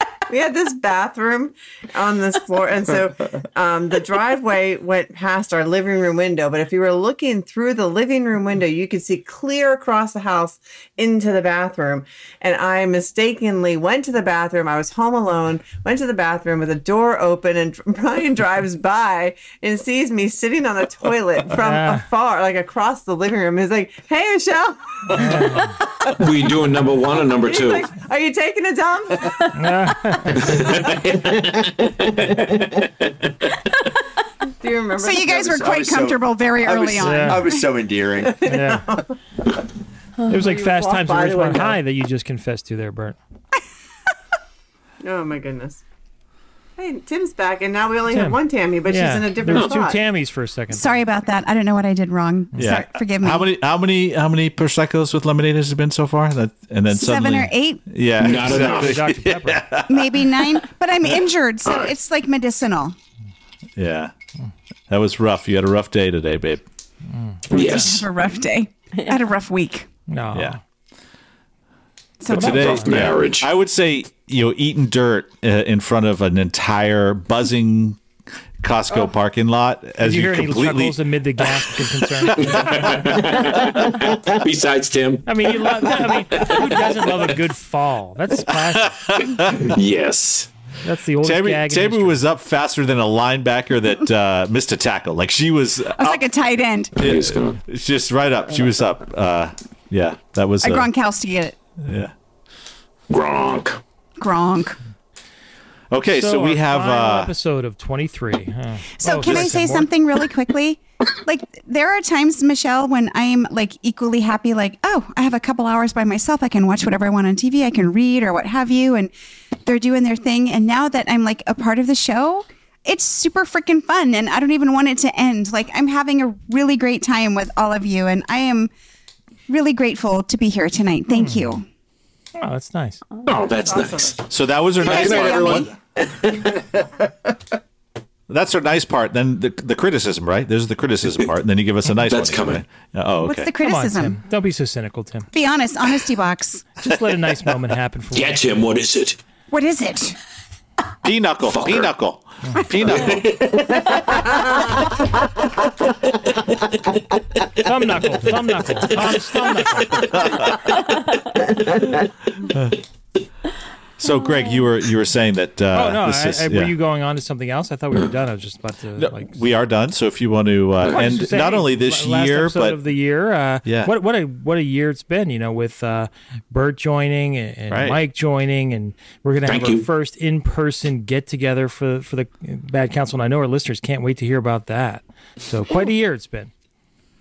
we had this bathroom on this floor and so um, the driveway went past our living room window but if you were looking through the living room window you could see clear across the house into the bathroom and i mistakenly went to the bathroom i was home alone went to the bathroom with the door open and brian drives by and sees me sitting on the toilet from Ah. afar like across the living room he's like hey michelle Were you doing number one or number He's two? like, are you taking a dump Do you remember? So you guys were was- I quite was so- comfortable very I early was, on. I was so endearing. Yeah. It was like Fast walk Times by at the Ridgemont window. High that you just confessed to there, Bert. oh my goodness. Hey, Tim's back, and now we only Tim. have one Tammy, but she's in a there different was two spot. Tammys for a second. Sorry about that. I don't know what I did wrong. Yeah. Sorry, forgive me. How many? How many? How many Prosecco's with lemonade has it been so far? That and then Seven suddenly, or eight, Yeah, Not enough. Dr. Pepper. maybe nine, but I'm injured, so it's like medicinal. Yeah, that was rough. You had a rough day today, babe. Yes. Have a rough day. I had a rough week. No. Yeah. So today, Rough marriage. I would say you know eating dirt uh, in front of an entire buzzing Costco parking lot Oh. as Did you you, hear any completely. chuckles amid the gasps of concern? Besides Tim. I mean, you love, I mean, who doesn't love a good fall? That's classic. Yes. That's the oldest Tammy, gag. in Tammy history. was up faster than a linebacker that uh, missed a tackle. Like she was I was up, like a tight end. He's gone. just right up. She was up. Uh, yeah, that was. I uh, Gronkowski it. yeah. Gronk. Gronk. Okay, so, So we our have. final Uh, episode of 23. huh? So Oh, can I there's say more? something really quickly? like there are times, Michelle, when I'm like equally happy, like, oh, I have a couple hours by myself. I can watch whatever I want on TV. I can read or what have you. And they're doing their thing. And now that I'm like a part of the show, it's super freaking fun. And I don't even want it to end. Like I'm having a really great time with all of you. And I am really grateful to be here tonight. Thank Hmm. you. Oh, that's nice. Oh, that's nice. so that was her nice guys are part. yummy. That's her nice part. Then the, the criticism, right? There's the criticism part. And then you give us a nice That's one. coming. Right? Oh, okay. What's the Come on, criticism? Tim. Don't be so cynical, Tim. Be honest, honesty box. Just let a nice moment happen for you. Get him. What is it? What is it? Pinochle. Pinochle. Peanut. thumb knuckle, thumb knuckle, Tom's thumb knuckle. So, Greg, you were you were saying that. Uh, oh no! this I, is- I, yeah. Were you going on to something else? I thought we were done. I was just about to like. we are done. So, if you want to uh, I was end just saying, not only this la- last year, episode but of the year. Uh, Yeah. What what a what a year it's been. You know, with uh, Bert joining and, and Right. Mike joining, and we're gonna Thank have you. our first in person get together for for the Bad Council, and I know our listeners can't wait to hear about that. So quite a year it's been.